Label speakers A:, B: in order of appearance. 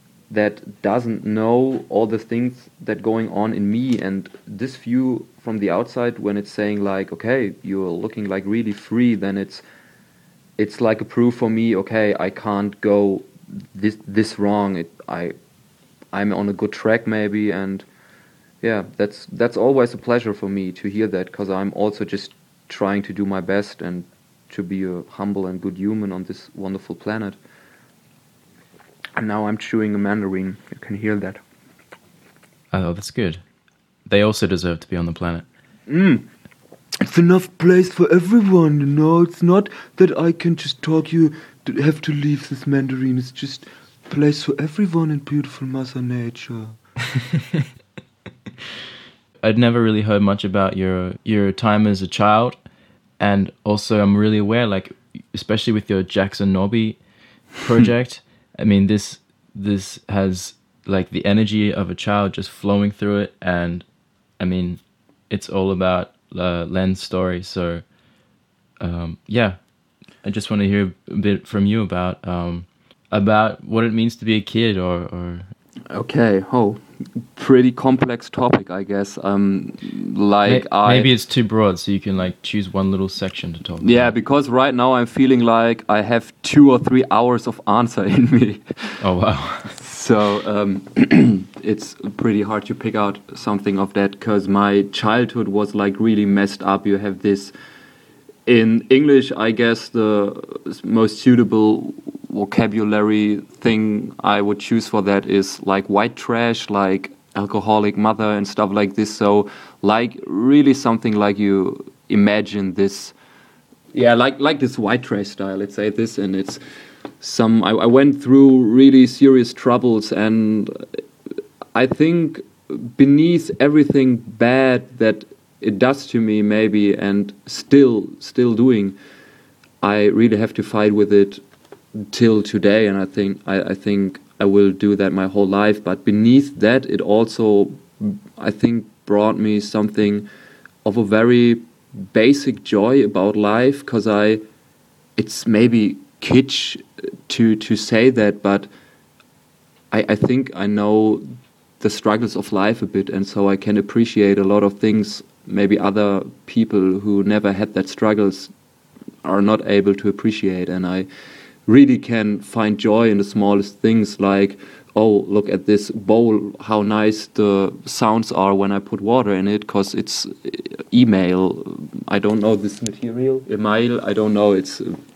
A: that doesn't know all the things that going on in me. And this view from the outside when it's saying like okay you're looking like really free then it's it's like a proof for me okay i can't go this this wrong it, i i'm on a good track maybe and yeah that's that's always a pleasure for me to hear that because i'm also just trying to do my best and to be a humble and good human on this wonderful planet and now I'm chewing a mandarin. You can hear that.
B: Oh, that's good. They also deserve to be on the planet.
A: Mm. It's enough place for everyone, you know. It's not that I can just talk you to have to leave this mandarin. It's just place for everyone in beautiful Mother Nature.
B: I'd never really heard much about your your time as a child, and also I'm really aware, like especially with your Jackson Nobby project. I mean, this this has like the energy of a child just flowing through it, and I mean, it's all about uh, Len's story. So, um, yeah, I just want to hear a bit from you about um, about what it means to be a kid, or, or
A: okay, oh, pretty complex topic, I guess. Um, like
B: May-
A: I
B: maybe it's too broad, so you can like choose one little section to talk.
A: yeah,
B: about.
A: because right now I'm feeling like I have two or three hours of answer in me.
B: Oh wow.
A: So um, it's pretty hard to pick out something of that because my childhood was like really messed up. You have this in English, I guess the most suitable vocabulary thing I would choose for that is like white trash, like alcoholic mother and stuff like this. So like really something like you imagine this yeah like like this white trash style let's say this and it's some I, I went through really serious troubles and i think beneath everything bad that it does to me maybe and still still doing i really have to fight with it till today. And i think i, I think i will do that my whole life. But beneath that it also i think brought me something of a very basic joy about life. Because I it's maybe kitsch to to say that but I, I think I know the struggles of life a bit and so I can appreciate a lot of things maybe other people who never had that struggles are not able to appreciate and I really can find joy in the smallest things like oh look at this bowl how nice the sounds are when i put water in it because it's uh, email. I don't know this material. Email i don't know it's uh,